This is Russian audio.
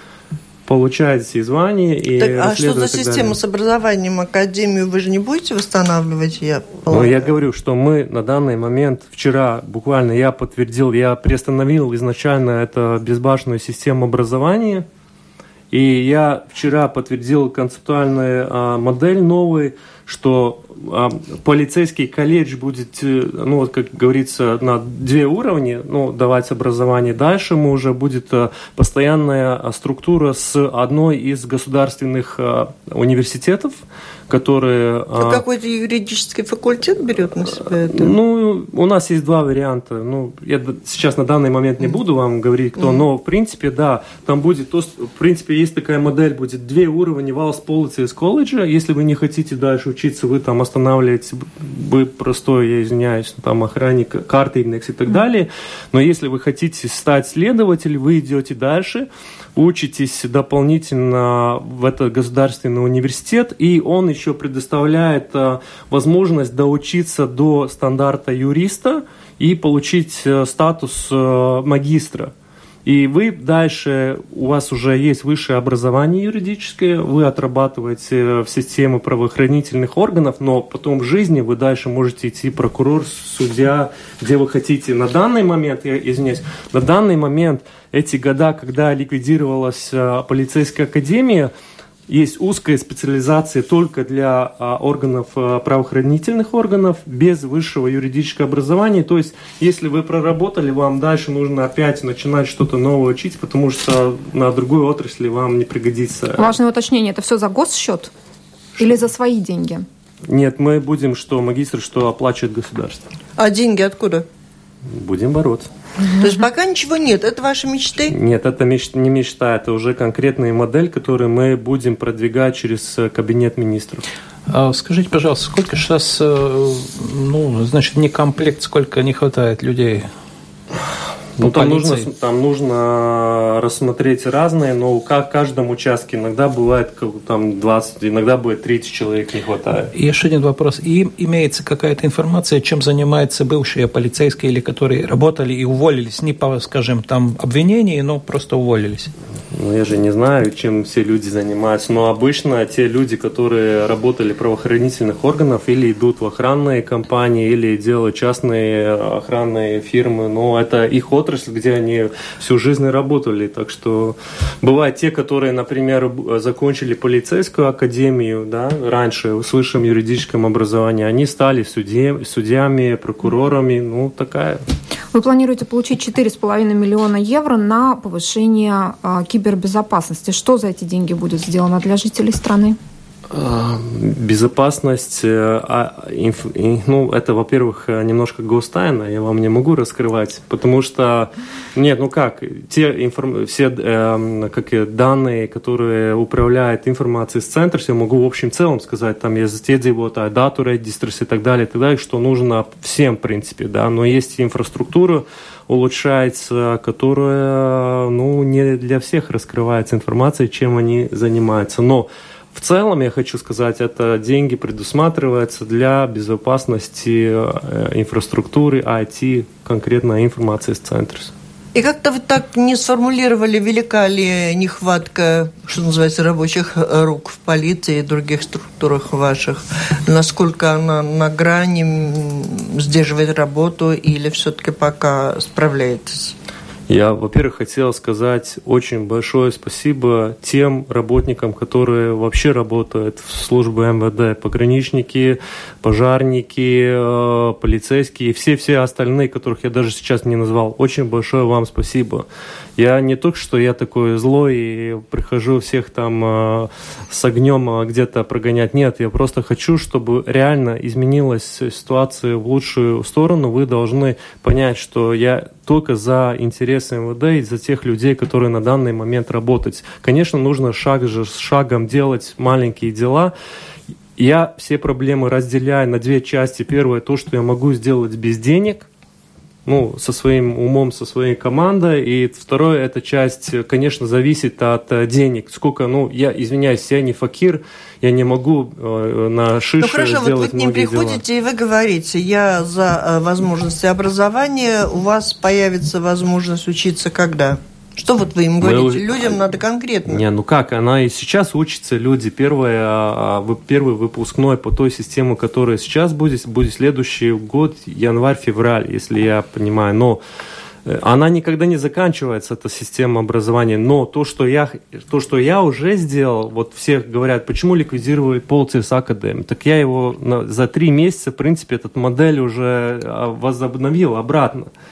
получаете звание и так, А что за система с образованием? Академию вы же не будете восстанавливать, я полагаю? Ну, я говорю, что мы на данный момент, вчера буквально я подтвердил, я приостановил изначально это безбашенную систему образования, и я вчера подтвердил концептуальную а, модель новую, что полицейский колледж будет, э, ну, вот, как говорится, на две уровни, ну, давать образование. Дальше мы уже будет а, постоянная а, структура с одной из государственных а, университетов, которые... А какой-то юридический факультет берет на себя это? Ну, у нас есть два варианта. Ну, я сейчас на данный момент не буду вам говорить, кто, mm-hmm. но, в принципе, да, там будет, то, в принципе, есть такая модель, будет две уровня Валс Полиции из колледжа. Если вы не хотите дальше учиться, вы там останавливаете, вы простой, я извиняюсь, там охранник, карты индекс и так mm-hmm. далее. Но если вы хотите стать следователем, вы идете дальше, учитесь дополнительно в этот государственный университет, и он еще предоставляет э, возможность доучиться до стандарта юриста и получить э, статус э, магистра. И вы дальше, у вас уже есть высшее образование юридическое, вы отрабатываете в систему правоохранительных органов, но потом в жизни вы дальше можете идти прокурор, судья, где вы хотите. На данный момент, я извиняюсь, на данный момент эти года, когда ликвидировалась э, полицейская академия, есть узкая специализация только для а, органов, а, правоохранительных органов, без высшего юридического образования. То есть, если вы проработали, вам дальше нужно опять начинать что-то новое учить, потому что на другой отрасли вам не пригодится. Важное уточнение, это все за госсчет или за свои деньги? Нет, мы будем, что магистр, что оплачивает государство. А деньги откуда? Будем бороться. То есть пока ничего нет, это ваши мечты? Нет, это меч... не мечта, это уже конкретная модель, которую мы будем продвигать через э, кабинет министров. А скажите, пожалуйста, сколько сейчас, э, ну, значит, не комплект, сколько не хватает людей? Ну, там нужно, там нужно рассмотреть разные, но как в каждом участке иногда бывает там 20, иногда будет 30 человек не хватает. И еще один вопрос. И имеется какая-то информация, чем занимаются бывшие полицейские или которые работали и уволились, не по, скажем, там обвинении, но просто уволились? Ну, я же не знаю, чем все люди занимаются, но обычно те люди, которые работали в правоохранительных органах или идут в охранные компании, или делают частные охранные фирмы, но это их отрасль, где они всю жизнь работали. Так что бывают те, которые, например, закончили полицейскую академию да, раньше с высшим юридическим образованием, они стали судья, судьями, прокурорами, ну такая вы планируете получить 4,5 миллиона евро на повышение а, кибербезопасности. Что за эти деньги будет сделано для жителей страны? Безопасность, э, а, ну, это, во-первых, немножко гостайна, я вам не могу раскрывать, потому что, нет, ну как, те информ... все э, как данные, которые управляют информацией с центра, я могу в общем целом сказать, там есть те вот дату регистрс и так далее, и так далее, что нужно всем, в принципе, да, но есть инфраструктура, улучшается, которая, ну, не для всех раскрывается информация, чем они занимаются, но в целом, я хочу сказать, это деньги предусматриваются для безопасности э, инфраструктуры IT, конкретно информации с центра. И как-то вы так не сформулировали, велика ли нехватка, что называется, рабочих рук в полиции и других структурах ваших? Насколько она на грани сдерживает работу или все-таки пока справляетесь? Я, во-первых, хотел сказать очень большое спасибо тем работникам, которые вообще работают в службе МВД, пограничники, пожарники, э, полицейские и все-все остальные, которых я даже сейчас не назвал. Очень большое вам спасибо. Я не только, что я такой злой и прихожу всех там э, с огнем э, где-то прогонять. Нет, я просто хочу, чтобы реально изменилась ситуация в лучшую сторону. Вы должны понять, что я только за интересы МВД и за тех людей, которые на данный момент работают. Конечно, нужно шаг с шагом делать маленькие дела. Я все проблемы разделяю на две части. Первое, то, что я могу сделать без денег, ну, со своим умом, со своей командой. И второе, эта часть, конечно, зависит от э, денег. Сколько, ну, я извиняюсь, я не факир, я не могу э, на шише ну, хорошо, сделать вот вы к ним приходите дела. и вы говорите, я за э, возможности образования, у вас появится возможность учиться когда? Что вот вы им говорите? Мы... Людям надо конкретно. Не, ну как, она и сейчас учится, люди. Первое, а, а, первый выпускной по той системе, которая сейчас будет, будет следующий год, январь-февраль, если я понимаю. Но она никогда не заканчивается, эта система образования. Но то, что я, то, что я уже сделал, вот всех говорят, почему ликвидировали полцес академии, так я его на, за три месяца, в принципе, этот модель уже а, возобновил обратно.